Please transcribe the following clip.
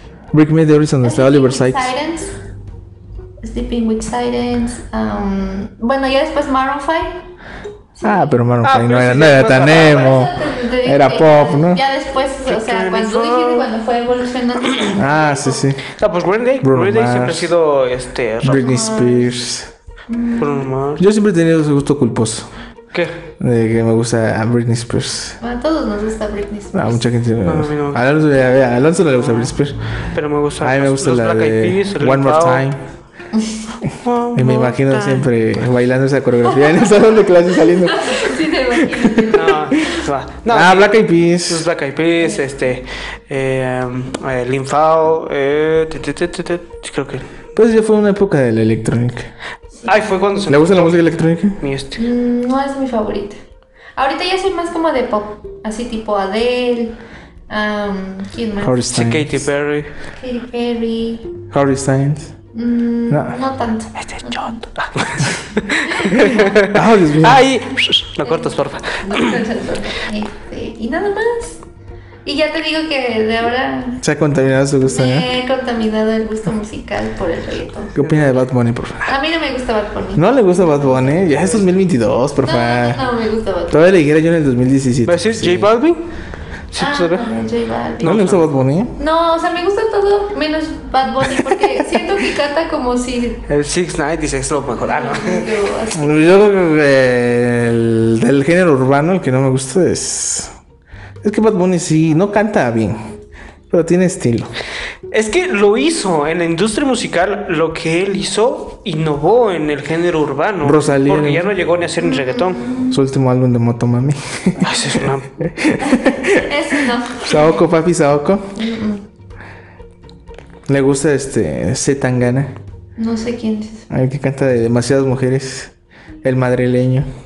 Break Me The Horizon, donde está Sleeping Oliver with Sykes. Sirens. Sleeping with Sirens. um, bueno, ya después Maroon 5. Ah, pero Maroon Ah, 5 no pero era, sí, no era fue tan para- emo. Te- te dije Era que pop, ¿no? Ya después, o sea, cuando dijiste cuando fue evolucionando. Ah, sí, sí. Ah, pues Green Day, Bruno Green Day siempre ha Mars. sido este rock. Britney Spears. Bruno Mars. Yo siempre he tenido ese gusto culposo. ¿Qué? De que me gusta a Britney Spears. A todos nos gusta Britney A Spears. mucha gente me No, a mí no. A Alonso, ya ve, a Alonso no le gusta Britney Spears. Pero me gusta. A mí me los- gusta los la Black Eyed de Peas, el One More Pau. Time. Em- One Y me More imagino Time. siempre bailando esa coreografía en el salón de clases saliendo. Sí, te imagino. No, va. no, ah, Black Eyed Los Peas. Black Eyed Peas, este, eh, um, eh, Lin Fao, eh, te, te, te, te, te, creo que. Pues ya fue una época de la electrónica. Ay, fue cuando se ¿Le gusta la música electrónica? mi este. Mm, No es mi favorita. Ahorita ya soy más como de pop. Así tipo Adele. um, ¿Quién más? Harry Sí, Katy Styles. Perry. Katy Perry. Harry Styles. mm, No. no. tanto. Este es John. Ah, Dios mío. Ay, no cortas, porfa. Este, y nada más. Y ya te digo que de ahora Se ha contaminado su gusto, ¿eh? me he contaminado el gusto musical por el reggaetón. ¿Qué opina de Bad Bunny, por favor? A mí no me gusta Bad Bunny. No le gusta Bad Bunny. Ya es 2022, por No, no, favor. no, me gusta Bad Bunny. Todavía le dijera yo en el 2017. ¿Va a decir Pues J Balvin? Sí, pues, Ah, todavía. J Balvin. pues, ¿No le gusta Bad Bunny? No, o sea, me gusta todo menos Bad Bunny porque siento que canta como si. El Six Night dice es lo mejor. Ah, no. Yo creo que el del género urbano, el que no me gusta es. Es que Bad Bunny sí, no canta bien, pero tiene estilo. Es que lo hizo en la industria musical, lo que él hizo, innovó en el género urbano. Rosalía. Porque ya no llegó ni a hacer ni reggaetón. Su último álbum de Moto Mami. Ay, eso es una. Eso no. Saoko, papi, Saoko. Le gusta este C. Tangana, No sé quién es. el que canta de demasiadas mujeres. El madrileño.